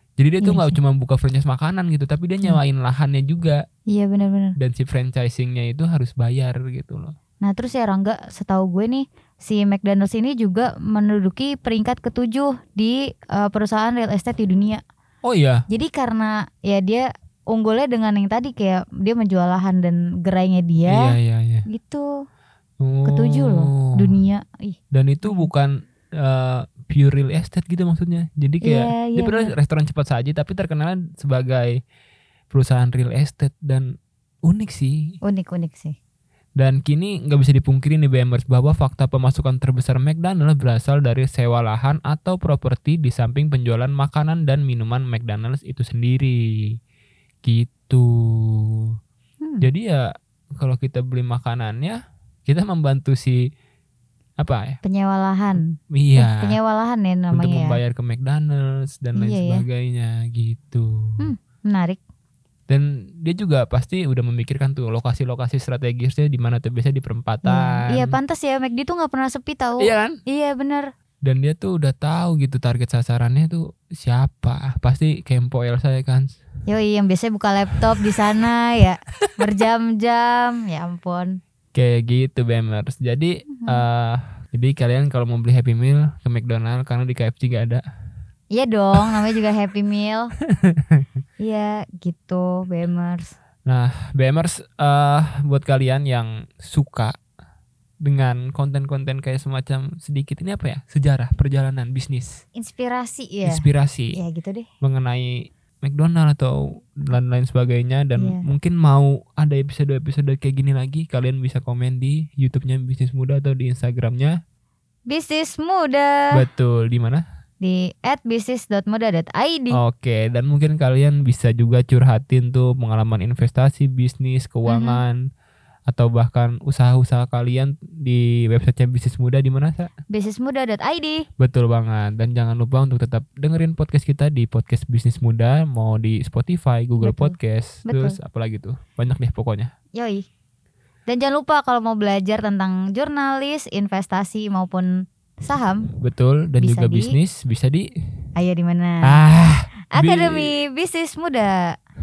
Jadi dia tuh Iya nggak cuma buka franchise makanan gitu, tapi dia Hmm. nyewain lahannya juga Iya benar-benar. dan si franchisingnya itu harus bayar gitu loh. Nah terus ya Rangga, setahu gue nih si McDonald's ini juga menduduki peringkat ketujuh di eh, perusahaan real estate di dunia. Oh iya, Jadi karena ya dia unggulnya dengan yang tadi kayak dia menjual lahan dan gerainya dia, iya iya iya. gitu Oh. ketujuh loh dunia. Ih, Dan itu bukan eh, pure real estate gitu maksudnya. Jadi kayak Iya, dia iya, padahal restoran cepat saji tapi terkenal sebagai perusahaan real estate dan unik sih. unik-unik sih. Dan kini nggak bisa dipungkiri nih BMers bahwa fakta pemasukan terbesar McDonald's berasal dari sewa lahan atau properti di samping penjualan makanan dan minuman McDonald's itu sendiri. Gitu. Hmm. Jadi ya kalau kita beli makanannya kita membantu si apa ya? Penyewa lahan. Iya. Eh, penyewa lahan ya untuk namanya ya. membayar ke McDonald's dan lain Iya ya. sebagainya gitu. Hmm. Menarik. Dan dia juga pasti udah memikirkan tuh lokasi-lokasi strategisnya di mana tuh biasanya di perempatan. Iya, iya pantas ya McD tuh nggak pernah sepi tahu. Iya kan? Iya bener. dan dia tuh udah tahu gitu target sasarannya tuh siapa pasti Kempo Elsa ya kan Yoi yang biasanya buka laptop di sana ya berjam-jam ya ampun. Kayak gitu Bemers jadi Mhm. eh jadi kalian kalau mau beli Happy Meal ke McDonald karena di KFC gak ada Iya dong namanya juga Happy Meal. Iya gitu Bemers. Bemers eh buat kalian yang suka dengan konten-konten kayak semacam sedikit ini apa ya sejarah perjalanan bisnis Inspirasi ya. inspirasi Ya gitu deh. mengenai McDonald atau lain-lain sebagainya dan Iya. mungkin mau ada episode-episode kayak gini lagi kalian bisa komen di YouTube-nya bisnis muda atau di Instagramnya Bisnis muda betul di mana di @bisnis.muda.id. oke dan mungkin kalian bisa juga curhatin tuh pengalaman investasi bisnis keuangan atau bahkan usaha-usaha kalian di websitenya bisnis muda di mana Sa? Bisnismuda.id. betul banget dan jangan lupa untuk tetap dengerin podcast kita di podcast bisnis muda mau di Spotify Google Betul. Podcast Betul. terus apalagi tuh banyak deh pokoknya Yoi. Dan jangan lupa kalau mau belajar tentang jurnalis, investasi maupun saham, Betul dan Bisa juga di- bisnis bisa di ayo di mana? ah Akademi Bisnis Muda.